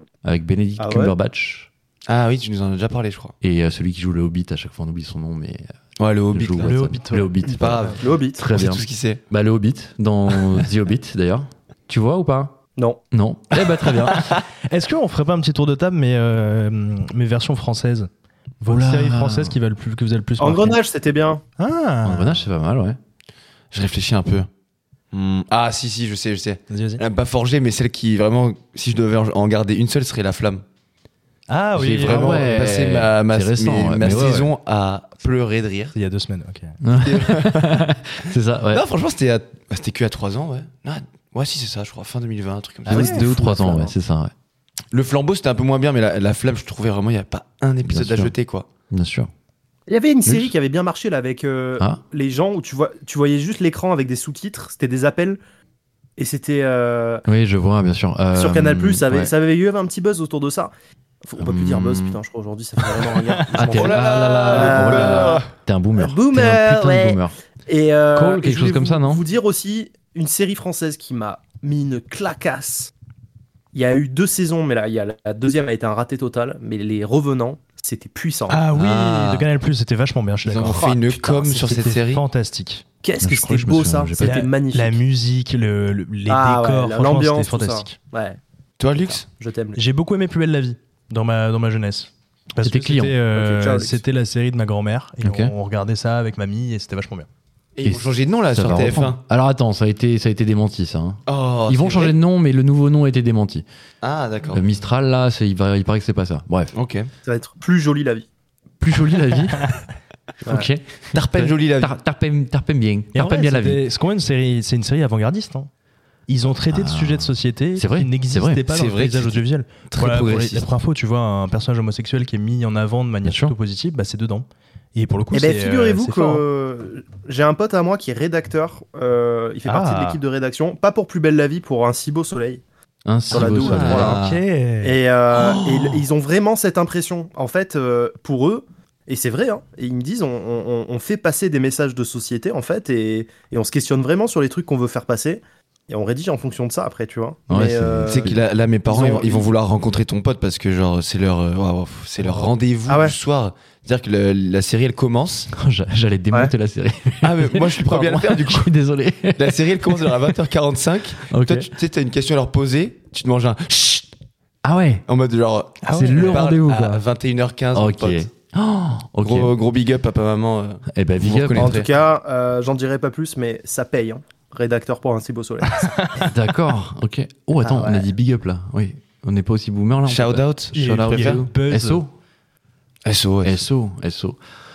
avec Benedict Ah ouais Cumberbatch. Ah oui, tu nous en as déjà parlé, je crois. Et euh, celui qui joue le Hobbit, à chaque fois on oublie son nom, mais euh, Ouais, le le Hobbit. joue là. Watson. Hobbit, ouais. Le Hobbit, C'est pardon. pas grave. Le Hobbit. Très On sait bien. tout ce qui sait. Bah, le Hobbit, dans The Hobbit d'ailleurs. Tu vois ou pas Non. Non. Eh bah, très bien. Est-ce qu'on ferait pas un petit tour de table, mais, euh, mais version française Votre Oula. série française qui va le plus, que vous avez le plus marqué. Engrenage, c'était bien. Ah Engrenage, c'est pas mal, ouais. Je réfléchis un peu. Hmm. Ah, si, si, je sais, je sais. Vas-y, vas-y. Elle m'a Pas forgé, mais celle qui vraiment, si je devais en garder une seule, serait la flamme. Ah oui, J'ai vraiment ah ouais. passé ma, ma, C'est récent, mes- ouais, ma mais ouais, saison à pleurer de rire. Il y a deux semaines, ok. Ah. C'est ça, ouais. Ah Non, franchement, c'était à- bah, c'était que à 3 ans, ouais. Non, ouais, si, c'est ça, je crois, fin 2020, un truc comme ça. Deux, ouais, deux ou fou, trois ça, ans, hein. Ah ouais, c'est ça, ouais. Le flambeau, c'était un peu moins bien, mais la, la flamme, je trouvais vraiment, il n'y a pas un épisode Bien à sûr. jeter, quoi. Bien sûr. Il y avait une série Juste. qui avait bien marché là avec euh, Ah. les gens où tu, vois, tu voyais juste l'écran avec des sous-titres, c'était des appels et c'était euh, Oui, je vois, bien sûr. Euh, sur Canal Plus, ça avait, ouais. ça avait eu un petit buzz autour de ça. Faut pas plus dire buzz, Hum. putain, je crois aujourd'hui ça fait vraiment un gars. Ah, t'es Je m'en ah fous. là là, Ah. oh là. T'es un boomer. T'es un Boomer, putain de ouais. boomer. Et euh, Cole, et quelque je voulais chose comme vous- ça, non Vous dire aussi une série française qui m'a mis une clacasse. Il y a eu deux saisons, mais là, il y a la- la deuxième a été un raté total. Mais les revenants, c'était puissant. Ah oui, Ah. de Canal Plus, c'était vachement bien, je suis Ils ont d'accord. fait une putain, com sur c'était cette série. Fantastique. Qu'est-ce Bah, Je que crois que c'était je me beau souviens, ça, j'ai pas c'était dit. magnifique. La musique, le, le- les Ah ouais, décors, la- franchement, c'était l'ambiance, tout ça. fantastique. Ouais, Toi, Lux je t'aime. J'ai beaucoup aimé Plus belle la vie dans ma, dans ma jeunesse. Parce C'était que client. C'était euh, Ok, ciao, Alex. c'était la série de ma grand-mère. Et Ok. on, on regardait ça avec mamie et c'était vachement bien. Et Ils Et vont changer de nom, Ah, là, Ça sur va TF1. reprendre. Alors attends, ça a été, ça a été démenti, ça. hein. Oh, Ils vont c'est changer vrai de nom, mais le nouveau nom a été démenti. Ah, d'accord. Euh, Mistral, là, c'est- il, va- il paraît que c'est pas ça. Bref, Ok. Ça va être plus joli la vie. plus jolie la vie. ok. Tarpène jolie la vie. Tar- tarpem, tarpem bien. Et en Tarpem vrai, bien la vie. c'était- C'est quand même une série, c'est une série avant-gardiste. hein. Ils ont traité de sujets de société Ah. C'est vrai, qui c'est vrai, n'existaient pas dans c'est le vrai paysage que c'était audiovisuel. Très Voilà, pour les- la progressiste. première fois où tu vois un personnage homosexuel qui est mis en avant de manière Bien sûr. plutôt positive, bah, c'est dedans. Et pour le coup, Eh c'est ben, figurez-vous euh, c'est que fort, hein. euh, j'ai un pote à moi qui est rédacteur. euh, il fait partie Ah. de l'équipe de rédaction. Pas pour Plus Belle la Vie, pour Un Si Beau Soleil. Un si la beau double, soleil. voilà. Ah. Ok. Eh. Et, euh, Oh. et l- ils ont vraiment cette impression. En fait, euh, pour eux, et c'est vrai, hein, et ils me disent, on, on- on fait passer des messages de société, en fait, et, et on se questionne vraiment sur les trucs qu'on veut faire passer, et on rédige en fonction de ça après, tu vois. Ouais, Mais, c'est- euh, Tu sais que là, là, mes parents, ont- ils, vont, ils ils- vont vouloir rencontrer ton pote parce que, genre, c'est leur, euh, waouh, c'est leur rendez-vous Ah ouais. du soir. C'est-à-dire que le- la série, elle commence. J'a- J'allais démonter la série. Ah, mais moi, je suis prêt à bien le faire, du Je coup. suis désolé. La série, elle commence genre à 20h45. Ok. Toi, tu tu sais, t'as une question à leur poser. Tu te manges un chut Ah ouais. en mode genre. Ah ouais. C'est le parle rendez-vous, quoi. À 21h15. mon Ok. pote. Oh, ok. Gros, gros big up, papa, maman. euh. eh ben, vous big up. reconnaîtrez. en très- tout cas, euh, j'en dirai pas plus, mais ça paye. hein. Rédacteur pour Un Si Beau Soleil. D'accord. Ok. Oh, attends, Ah on a ouais. dit big up là. Oui. On n'est pas aussi boomer là. on Shout peut- out. Shout Il y a out. buzz. SO. SOS. SO. SO.